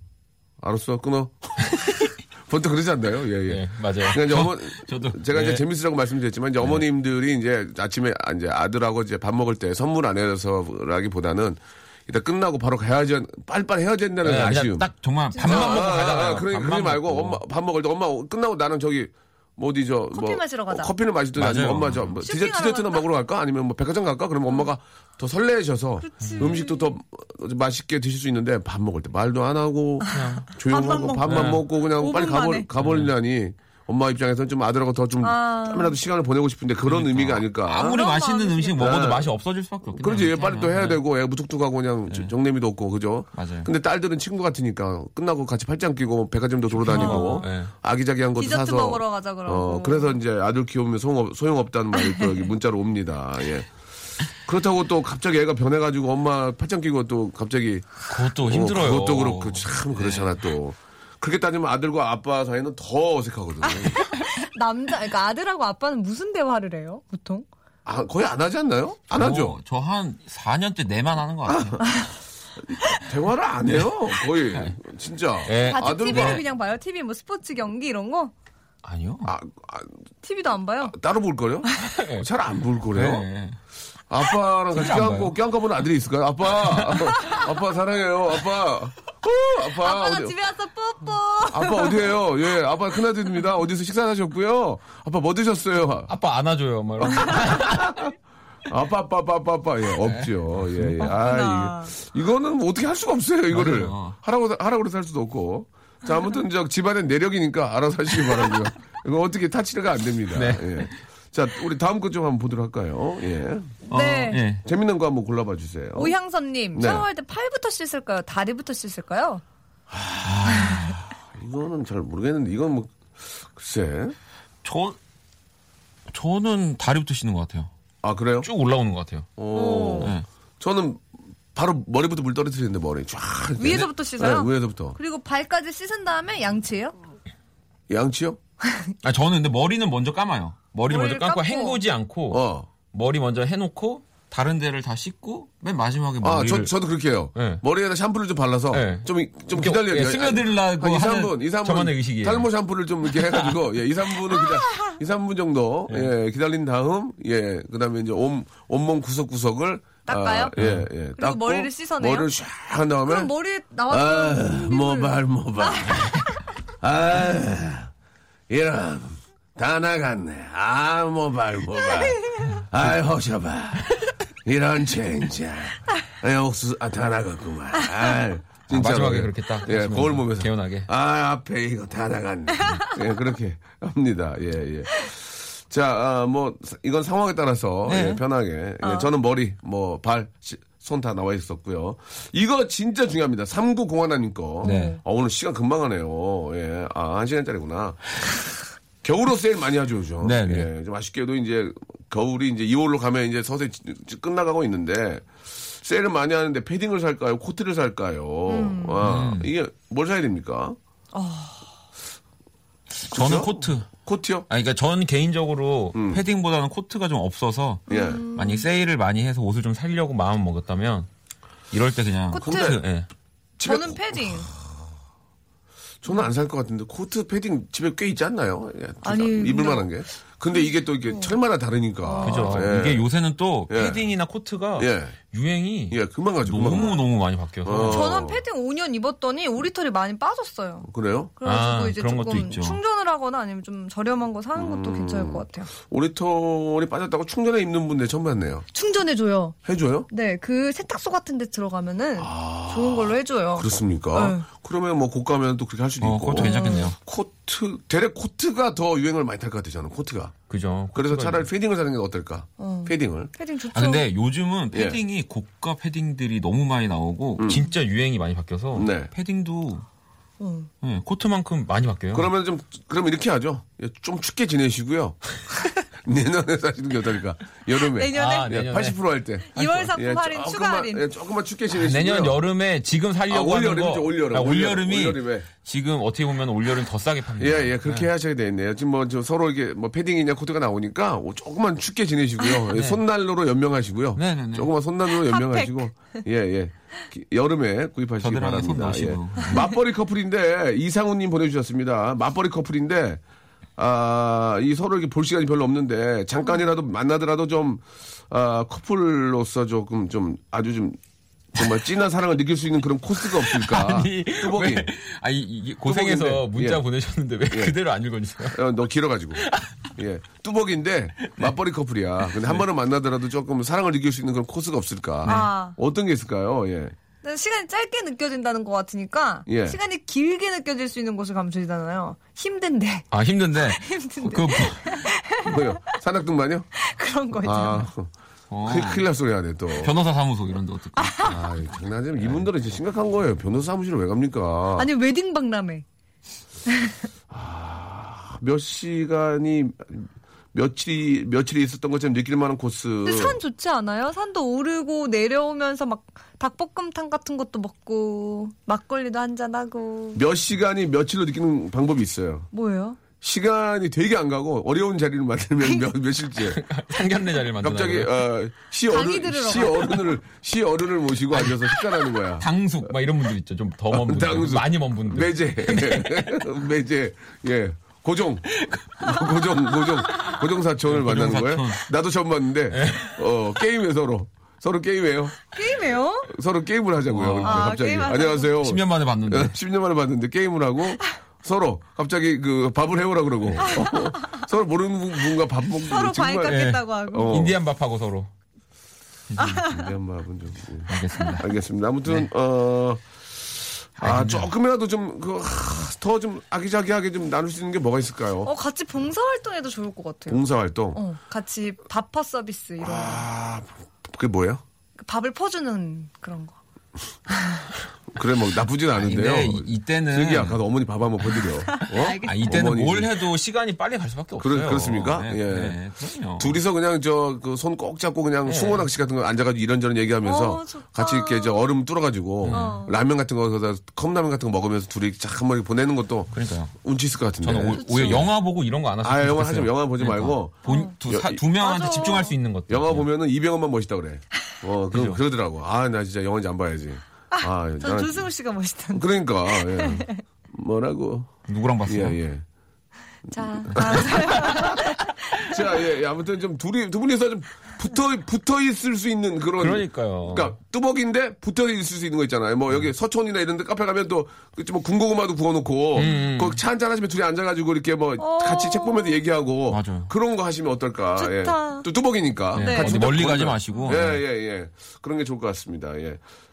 알았어 끊어. 보통 그러지 않나요? 예. 예. 예, 맞아요. 그러니까 이제 저- 어머, 저도. 제가 이제 예. 재밌으라고 말씀드렸지만 이제 어머님들이 이제 아침에 아, 이제 아들하고 이제 밥 먹을 때 선물 안 해서라기보다는 일단 끝나고 바로 가야지 빨빨 해야 된다는 예, 그냥 아쉬움. 딱 정말 밥만 아, 먹고 아, 아, 가잖아요. 그러, 밥만 그러지 말고 먹고. 엄마 밥 먹을 때 엄마 끝나고 나는 저기 뭐 어디 저 커피 뭐 마시러 가자. 어, 커피를 마시든 아니면 맞아요. 엄마 저 뭐, 디저트, 쇼핑하러 디저트나 갈까? 먹으러 갈까? 아니면 뭐 백화점 갈까? 그러면 엄마가 더 설레셔서 그치. 음식도 더 맛있게 드실 수 있는데 밥 먹을 때 말도 안 하고 조용하고 밥만 밥만 네. 먹고 그냥 오분 빨리 가버 만에. 가버리려니 엄마 입장에서는 좀 아들하고 더좀 아. 조금이라도 시간을 보내고 싶은데 그런 그러니까. 의미가 아닐까. 아무리 그런 맛있는 마음이 음식 있겠다. 먹어도 맛이 없어질 수밖에 없겠네. 아. 그렇지 얘 빨리 또 해야 네. 되고 애 무뚝뚝하고 그냥 저- 정내미도 없고 그죠 맞아요. 근데 딸들은 친구 같으니까 끝나고 같이 팔짱 끼고 뭐 백화점도 돌아다니고 네. 아기자기한 것도 디저트 사서 먹으러 가자 그러고. 어, 그래서 이제 아들 키우면 소용없, 소용없다는 말이 또 여기 문자로 옵니다 예. 그렇다고 또 갑자기 애가 변해가지고 엄마 팔짱 끼고 또 갑자기 그것도 어, 힘들어요. 네. 그것도 그렇고 참 그렇잖아 또 그렇게 따지면 아들과 아빠 사이는 더 어색하거든요 남자, 그러니까 아들하고 아빠는 무슨 대화를 해요? 보통? 아, 거의 안 하지 않나요? 안 하죠 저 한 4년째 내만 하는 것 같아요. 대화를 안 해요 네. 거의 진짜 예. 같이 네, 아들과- TV를 그냥 봐요? TV 뭐 스포츠 경기 이런 거? 아니요. 아, 아, TV도 안 봐요? 따로 볼 거요? 잘 안 볼 거래요? 네. 아빠랑 같이 진짜 안 껴안고 봐요. 껴안고 보는 아들이 있을까요? 아빠, 아빠 사랑해요. 아빠, 어, 아빠 아빠 나 어디? 집에 와서 뽀뽀. 아빠 어디에요? 예, 아빠 큰아들입니다. 어디서 식사하셨고요? 아빠 뭐 드셨어요? 아빠 안아줘요. 막 이러고. 아빠, 아빠, 아빠, 아빠, 아빠. 예, 없죠. 예, 예. 아, 없구나. 이거, 이거는 뭐 어떻게 할 수가 없어요. 이거를 맞아요. 하라고 하라고 해서 할 수도 없고. 자, 아무튼 저 집안의 내력이니까 알아서 하시기 바라고요. 이거 어떻게 타치가 안 됩니다. 네. 예. 자, 우리 다음 것 좀 한번 보도록 할까요? 예. 어, 네. 예. 재밌는 거 한번 골라봐 주세요. 오향선님, 네. 샤워할 때 팔부터 씻을까요? 다리부터 씻을까요? 이거는 잘 모르겠는데 이건 뭐 글쎄. 저 저는 다리부터 씻는 것 같아요. 아 그래요? 쭉 올라오는 것 같아요. 오. 음. 네. 저는 바로 머리부터 물 떨어뜨리는데 머리 쫙. 이렇게. 위에서부터 씻어요? 네, 위에서부터. 그리고 발까지 씻은 다음에 양치예요? 양치요? 아 저는 근데 머리는 먼저 감아요. 머리를 먼저 머리를 감고 감고. 헹구지 않고 어. 머리 먼저 해놓고 다른 데를 다 씻고 맨 마지막에 아, 머리를 저, 저도 그렇게 해요. 네. 머리에다 샴푸를 좀 발라서 네. 좀, 좀 기다려요. 예, 스며들라고 한 2, 하는 3분, 2, 3분. 저만의 의식이에요. 탈모 샴푸를 좀 이렇게 해가지고, 예, 2, 3분을 기다, 2, 3분 정도, 네. 예, 기다린 다음, 예, 그 다음에 이제 온, 온몸 구석구석을 닦아요? 아, 예, 예. 닦고 머리를 씻어내요? 머리를 샥한 다음에. 그럼 머리에 네. 아, 나와서 모발, 모발. 아, 이런. 다 나갔네. 아, 모발, 모발. 아이, 허셔봐. 이런 젠장. 아이, 옥수수, 아, 다 나갔구만. 아, 진짜. 마지막에 그렇게 딱 예, 하시면서 거울 보면서. 개운하게. 아, 앞에 이거 다 나갔네. 예, 그렇게 합니다. 예, 예. 자, 아, 뭐, 사- 이건 상황에 따라서 네. 예, 편하게. 예, 어. 저는 머리, 뭐, 발, 손 다 나와 있었고요. 이거 진짜 중요합니다. 3901님 거. 네. 아, 오늘 시간 금방 가네요. 예. 아, 한 시간짜리구나. 겨울 옷 세일 많이 하죠, 요즘. 네, 네. 예, 좀 아쉽게도 이제 겨울이 이제 2월로 가면 이제 서서히 지- 지- 끝나가고 있는데 세일을 많이 하는데 패딩을 살까요? 코트를 살까요? 음. 아, 이게 뭘 사야 됩니까? 저는 코트. 코트요? 아, 그러니까 전 개인적으로 패딩보다는 코트가 좀 없어서 음. 예. 만약 에 세일을 많이 해서 옷을 좀 살려고 마음 먹었다면 이럴 때 그냥 코트. 예. 집에 어. 저는 패딩. 저는 안 살 것 같은데 코트 패딩 집에 꽤 있지 않나요? 예, 아니, 입을 근데- 어. 만한 게. 근데 이게 또 이게 철마다 다르니까. 그죠. 예. 이게 요새는 또 예. 패딩이나 코트가 예. 유행이 예, 금방 가지고. 너무 금방 가죠. 너무 많이 바뀌어서 어. 저는 패딩 5년 입었더니 오리털이 많이 빠졌어요. 그래요? 그래가지고 아, 이제 그런 것도 조금 있죠. 충전을 하거나 아니면 좀 저렴한 거 사는 음. 것도 괜찮을 것 같아요. 오리털이 빠졌다고 충전해 입는 분들 처음 봤네요. 충전해줘요. 해줘요? 네, 그 세탁소 같은 데 들어가면은 아. 좋은 걸로 해줘요. 아. 그렇습니까? 네. 그러면 뭐 고가면 또 그렇게 할 수도 어, 있고. 그것도 괜찮겠네요. 코트, 대략 코트가 더 유행을 많이 탈 것 같아요, 저는 코트가. 그죠. 그래서 코트가 차라리 패딩을 사는 게 어떨까? 패딩을. 패딩 좋죠. 아 근데 요즘은 예. 음. 패딩이 고가 패딩들이 너무 많이 나오고 진짜 유행이 많이 바뀌어서 네. 패딩도 음. 예, 코트만큼 많이 바뀌어요. 그러면 좀, 그럼 이렇게 하죠. 예, 좀 춥게 지내시고요. 내년에 사시는 게 어떨까? 여름에. 내년에 아, 예, 내년에. 아, 80%할 때. 2월 상품 예, 할인 추가 조금만, 할인. 예, 조금만 춥게 지내시고요. 내년 여름에 지금 살려고 아, 하는 올여름이죠, 거 올여름. 아, 올여름, 올여름이 올여름에. 지금 어떻게 보면 올여름 더 싸게 팝니다. 예, 예, 그렇게 하셔야 되겠네요. 지금 뭐, 저 서로 이게 뭐 패딩이냐 코트가 나오니까 오, 조금만 춥게 지내시고요. 예, 손난로로 연명하시고요. 아, 네, 네, 네. 조금만 손난로로 연명하시고. 예, 예. 기- 여름에 구입하시기 겨드랑이에 손 바랍니다. 예. 넣으시고. 맞벌이 커플인데, 이상훈님 보내주셨습니다. 맞벌이 커플인데, 아, 이 서로 이렇게 볼 시간이 별로 없는데, 잠깐이라도 만나더라도 좀, 아, 커플로서 조금 좀 아주 좀 정말 진한 사랑을 느낄 수 있는 그런 코스가 없을까? 아니, 뚜벅이. 왜, 아니 이게 고생해서 뚜벅인데. 문자 예. 보내셨는데 왜 그대로 안 읽어주세요? 어, 너 길어가지고. 예. 뚜벅인데 네. 맞벌이 커플이야. 근데 한 번은 만나더라도 조금 사랑을 느낄 수 있는 그런 코스가 없을까? 아. 어떤 게 있을까요? 예. 난 시간이 짧게 느껴진다는 것 같으니까 예. 시간이 길게 느껴질 수 있는 곳을 감춰지잖아요. 힘든데 아 힘든데. 힘든데. 그 뭐요? 산악등반요? 그런 거 있잖아요. 아. 어. 큰- 큰일 날 소리 하네, 또. 어, 변호사 사무소 이런데 어떻게? 아, 장난하지 마. 이분들은 진짜 심각한 거예요. 변호사 사무실을 왜 갑니까? 네. 아니 웨딩 박람회. 몇 시간이 며칠이 며칠이 있었던 것처럼 느낄 만한 코스. 근데 산 좋지 않아요? 산도 오르고 내려오면서 막 닭볶음탕 같은 것도 먹고 막걸리도 한잔 하고 몇 시간이 며칠로 느끼는 방법이 있어요. 뭐예요? 시간이 되게 안 가고 어려운 자리를 만들면 몇, 며칠째 상견례 자리를 만들어. 갑자기 어, 시 강의 어른 들으러 시 가. 어른을 시 어른을 모시고 앉아서 식사하는 거야. 당숙 막 이런 분들 있죠. 좀 더 먼 분들, 당숙. 많이 네. 먼 분들. 매제 매제 예 고종 고종 고종 고종 사촌을 만나는 거예요. 사촌. 네. 나도 처음 봤는데 어 게임에 서로 서로 게임해요. 게임해요? 서로 게임을 하자고요. 그러니까 아, 갑자기 게임하자고. 안녕하세요. 10년 만에 봤는데. 10년 만에 봤는데 게임을 하고 서로 갑자기 그 밥을 해오라 그러고 서로 모르는 분- 분과 밥 먹고 서로 과일 깎겠다고 하고 예. 어. 인디안 밥하고 서로. 인디안 밥은 좀 예. 알겠습니다. 알겠습니다. 네. 아무튼 어. 아, 조금이라도 좀, 그, 하, 더 좀, 아기자기하게 좀 나눌 수 있는 게 뭐가 있을까요? 어, 같이 봉사활동해도 좋을 것 같아요. 봉사활동. 어, 같이 밥퍼 서비스 이런 거. 아, 그게 뭐예요? 그 밥을 퍼주는 그런 거. 그래, 뭐, 나쁘진 않은데요. 근데 이- 이때는- 슬기야, 가서 어머니 밥 한번 보드려. 어? 아, 이때는 어머니. 뭘 해도 시간이 빨리 갈 수밖에 그러- 없어요. 그렇습니까? 네, 예. 네, 그럼요. 둘이서 그냥 저 그 손 꼭 잡고 그냥 네. 숭어낚시 같은 거 앉아가지고 이런저런 얘기하면서 어, 좋다. 같이 이렇게 저 얼음 뚫어가지고 라면 같은 거 거기다 컵라면 같은 거 먹으면서 둘이 쫙한번 보내는 것도 그러니까요. 운치 있을 것 같은데. 저는 오- 네. 오히려 영화 보고 이런 거 안 하시면 네. 그러니까. 아, 영화 하지 마. 영화 보지 말고. 본, 두, 사- 여- 두 명한테 맞아. 집중할 수 있는 것들. 영화 보면은 이병헌만 멋있다 그래. 어, 그, 그러더라고. 아, 나 진짜 영화인지 안 봐야지. 아, 전 난- 조승우 씨가 멋있던데. 그러니까. 예. 뭐라고. 누구랑 예, 봤어요? 예. 자, 아, 다음 사연. 자, 예, 예. 아무튼 좀 둘이, 두 분이서 좀 붙어, 붙어 있을 수 있는 그런. 그러니까요. 그러니까 뚜벅인데 붙어 있을 수 있는 거 있잖아요. 뭐 여기 서촌이나 이런 데 카페 가면 또, 그뭐 군고구마도 음, 구워놓고, 거기 차 한잔 하시면 둘이 앉아가지고 이렇게 뭐 같이 책 보면서 얘기하고. 맞아요. 그런 거 하시면 어떨까. 예. 어. 좋다. 또 뚜벅이니까. 네. 같이 어디 네. 멀리 뚜벅 보면서. 가지 마시고. 예, 예, 예. 그런 게 좋을 것 같습니다. 예.